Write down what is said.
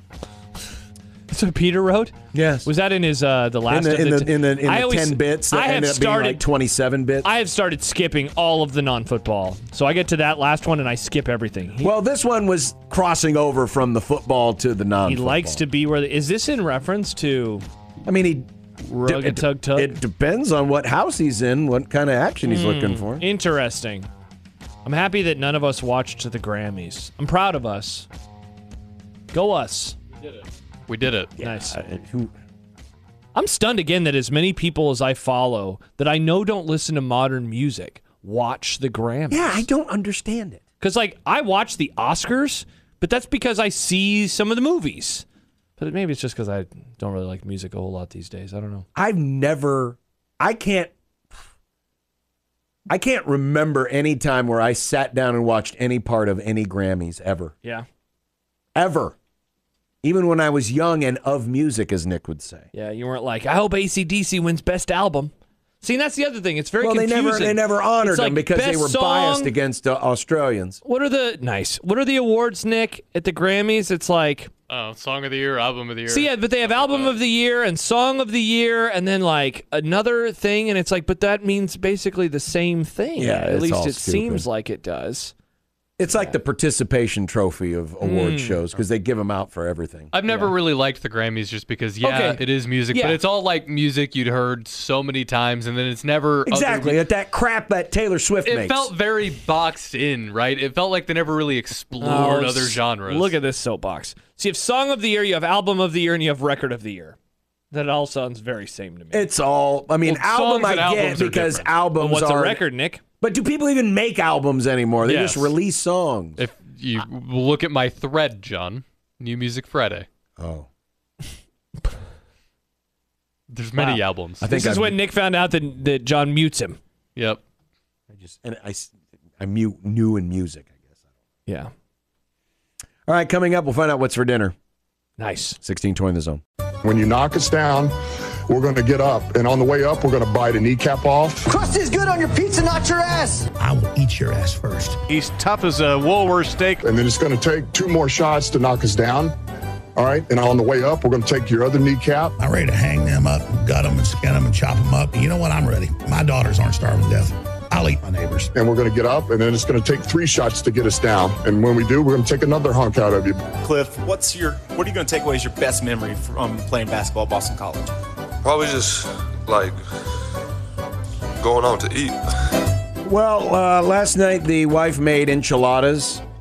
That's what Peter wrote? Yes. Was that in his uh the in last the, of in the, t- in the, in I the always- 10 bits that I have ended up started being like 27 bits? I have started skipping all of the non-football. So I get to that last one and I skip everything. He, Well, this one was crossing over from the football to the non. he likes to be where the, Is this in reference to I mean, he. Rugged it, Tug Tug? Hmm. It depends on what house he's in, what kind of action he's looking for. Interesting. I'm happy that none of us watched the Grammys. I'm proud of us. Go us. We did it. Nice. Uh, who, I'm stunned again that as many people as I follow that I know don't listen to modern music watch the Grammys. yeah, I don't understand it. Because, like, I watch the Oscars, but that's because I see some of the movies. But maybe it's just because I don't really like music a whole lot these days. I don't know. I've never, I can't, I can't remember any time where I sat down and watched any part of any Grammys ever, Yeah. ever. Even when I was young and of music, as Nick would say. Yeah, you weren't like, I hope ACDC wins best album. See, and that's the other thing. It's very Well, they confusing. never, they never honored It's like, them because they best were song, biased against uh, Australians. What are the nice? What are the awards, Nick? At the Grammys, it's like Oh, song of the year, album of the year. see, yeah, but they have album Uh-huh. of the year and song of the year, and then like another thing, and it's like, but that means basically the same thing. Yeah, at it's least all it stupid. seems like it does. It's like the participation trophy of Hmm. award shows because they give them out for everything. I've never really liked the Grammys just because, yeah, Okay. it is music, Yeah. but it's all like music you'd heard so many times, and then it's never other- Exactly, that that crap that Taylor Swift It makes. felt very boxed in, right? It felt like they never really explored Oh, other s- genres. Look at this soapbox. So you have song of the year, you have album of the year, and you have record of the year. That all sounds very same to me. it's all. I mean, Well, album songs I and get albums are because different. But albums what's are a record, Nick? But do people even make albums anymore? They just Yes. release songs. If you look at my thread, John, New Music Friday, Oh, there's many albums. I think This is I, when Nick found out that, that John mutes him. Yep. I just and I s- I mute new in music. I guess. Yeah. All right, coming up, we'll find out what's for dinner. Nice. Sixteen twenty, the zone. When you knock us down, we're going to get up. And on the way up, we're going to bite a kneecap off. Crust is good on your pizza, not your ass. I will eat your ass first. He's tough as a Woolworth steak. And then it's going to take two more shots to knock us down. All right. And on the way up, we're going to take your other kneecap. I'm ready to hang them up, gut them, and skin them, and chop them up. You know what? I'm ready. My daughters aren't starving to death. I'll eat my neighbors. And we're going to get up. And then it's going to take three shots to get us down. And when we do, we're going to take another hunk out of you. Cliff, what's your what are you going to take away as your best memory from playing basketball at Boston College? Probably just like going out to eat. Well, uh, last night the wife made enchiladas